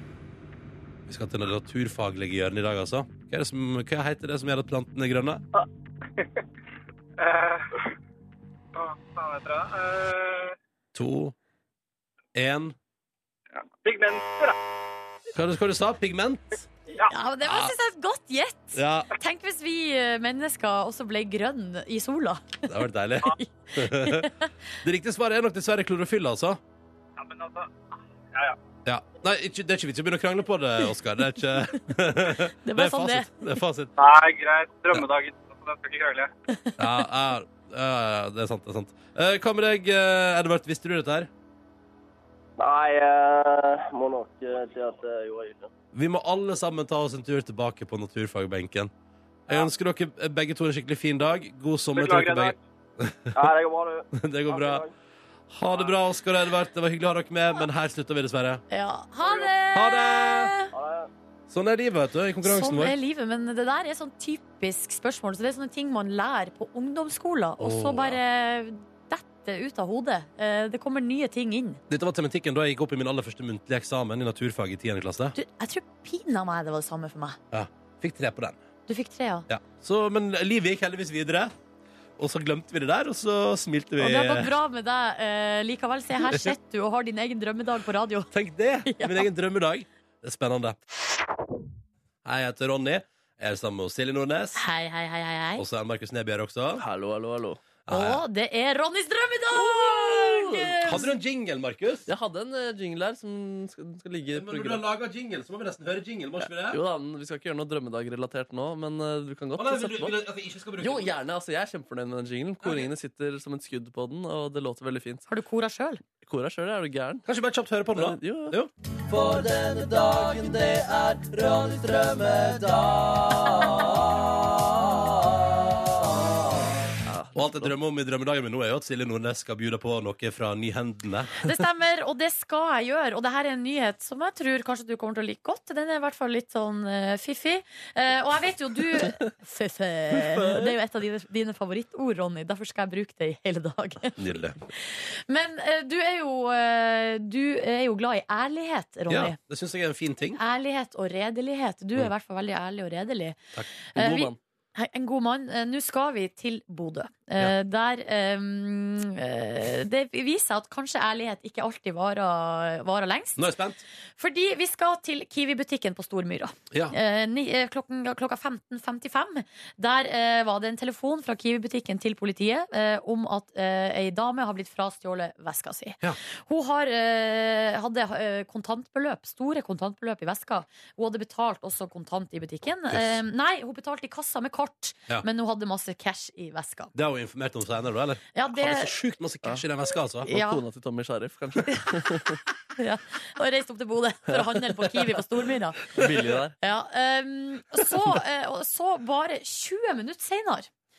Vi skal til det naturfaglige hjørnet i dag, altså. Hva, er det som, hva heter det som gjør at plantene er grønne? Ah. Eh, hva faen heter det? Eh, To, én pigmenter, da. Hva var det du sa? Pigment? Ja, men Det var synes jeg, er et godt gjett. Ja, Tenk hvis vi eh, mennesker også ble grønne i sola. det hadde vært deilig. det riktige svaret er nok dessverre klorofyll, altså. Ja, men altså, Ja. Nei, ikke, det er ikke vits i å begynne å krangle på det, Oskar. Det er ikke Det var sånn det. fasit. Det er fasit. nei, greit. Drømmedagen. Altså, den skal ikke krangle. ja, ja, ja, ja, det er sant. det er sant Eh, Hva med deg, eh, Edvard? Visste du dette her? Nei, jeg må nok eh, si at det gjorde jeg ikke. Vi må alle sammen ta oss en tur tilbake på naturfagbenken. Jeg ønsker dere eh, begge to en skikkelig fin dag. God sommer. til Beklager, dere Edvard. Ja, det går bra, du. begge. Det Ha går en bra. fin dag. Ha det bra, Oskar og Edvard. Det var hyggelig å ha dere med, men her slutter vi, dessverre. Ja. Ha det! Ha det! Ha det. Sånn er livet, vet du, i konkurransen Sånn er vår. livet, men det der er sånn typisk spørsmål. Så Det er sånne ting man lærer på ungdomsskolen, og så Åh, bare detter ut av hodet. Eh, Det kommer nye ting inn. Dette var tematikken da jeg gikk opp i min aller første muntlige eksamen i naturfag i 10. klasse. Du, jeg tror pina meg det var det samme for meg. Fikk tre på den. Du fikk tre, ja. Ja. Så, men livet gikk heldigvis videre. Og så glemte vi det der, og så smilte vi. Og det har gått bra med deg eh, likevel. Se, her sitter du og har din egen drømmedag på radio. Tenk det! Min egen drømmedag. Det er spennende. Hei, jeg heter Ronny. Jeg er sammen med Silje Nordnes. Hei, hei, hei, hei, hei. Og så er Markus Neby her også. Hallo, hallo, hallo. Og det er Ronnys drømmedag! Hadde du en jingle, Markus? Jeg hadde en eh, jingle her som skal, den skal ligge i Men når du har programmet. laga jingle, så må vi nesten høre jingle. Må ikke vi det? Jo da, men Vi skal ikke gjøre noe drømmedag-relatert nå, men eh, du kan Å, godt nei, vil du, sette vil på. du at jeg ikke skal bruke Jo, gjerne. altså Jeg er kjempefornøyd med den jinglen. Koringene sitter som et skudd på den, og det låter veldig fint. Har du kora sjøl? Kora sjøl, er du gæren? Kanskje bare kjapt høre på den, da? Eh, Jo, Jo. For denne dagen, det er Ronnys drømmedag. Og alt jeg drømmer om i drømmedagen min nå, er jo at Silje Nordnes skal bjuda på noe fra Nyhendene. Det stemmer, og det skal jeg gjøre. Og det her er en nyhet som jeg tror kanskje du kommer til å like godt. Den er i hvert fall litt sånn eh, fiffig. Eh, og jeg vet jo du Fiffig. Det er jo et av dine, dine favorittord, Ronny. Derfor skal jeg bruke det i hele dag. Nydelig. Men eh, du, er jo, eh, du er jo glad i ærlighet, Ja, Ronny. det syns jeg er en fin ting. Ærlighet og redelighet. Du er Mm. i hvert fall veldig ærlig og redelig. Takk. Eh, God vi- mann. Hei, En god mann. Eh, Nå skal vi til Bodø. Eh, Der eh, eh, Det viser seg at kanskje ærlighet ikke alltid varer, varer lengst. Nå er jeg spent. Fordi vi skal til Kiwi-butikken på Stormyra. Ja. Eh, ni, eh, klokken, klokka 15.55. Der eh, var det en telefon fra Kiwi-butikken til politiet eh, om at eh, ei dame har blitt frastjålet veska si. Ja. Hun har, eh, hadde eh, kontantbeløp, store kontantbeløp i veska. Hun hadde betalt også kontant i butikken. Yes. Eh, nei, hun betalte i kassa med kort, Ja. men hun hadde masse cash i veska. Det har hun informert om senere, da? eller? Eh, Ja, Eh, det, Hadde så sjukt masse cash i den veska, altså. Og Ja. kona til Tommy Sheriff, kanskje. ja, og reiste opp til Bodø for å handle på Kiwi på Stormyra. Billig der. Ja, ehm, så, eh, og så bare 20 minutter senere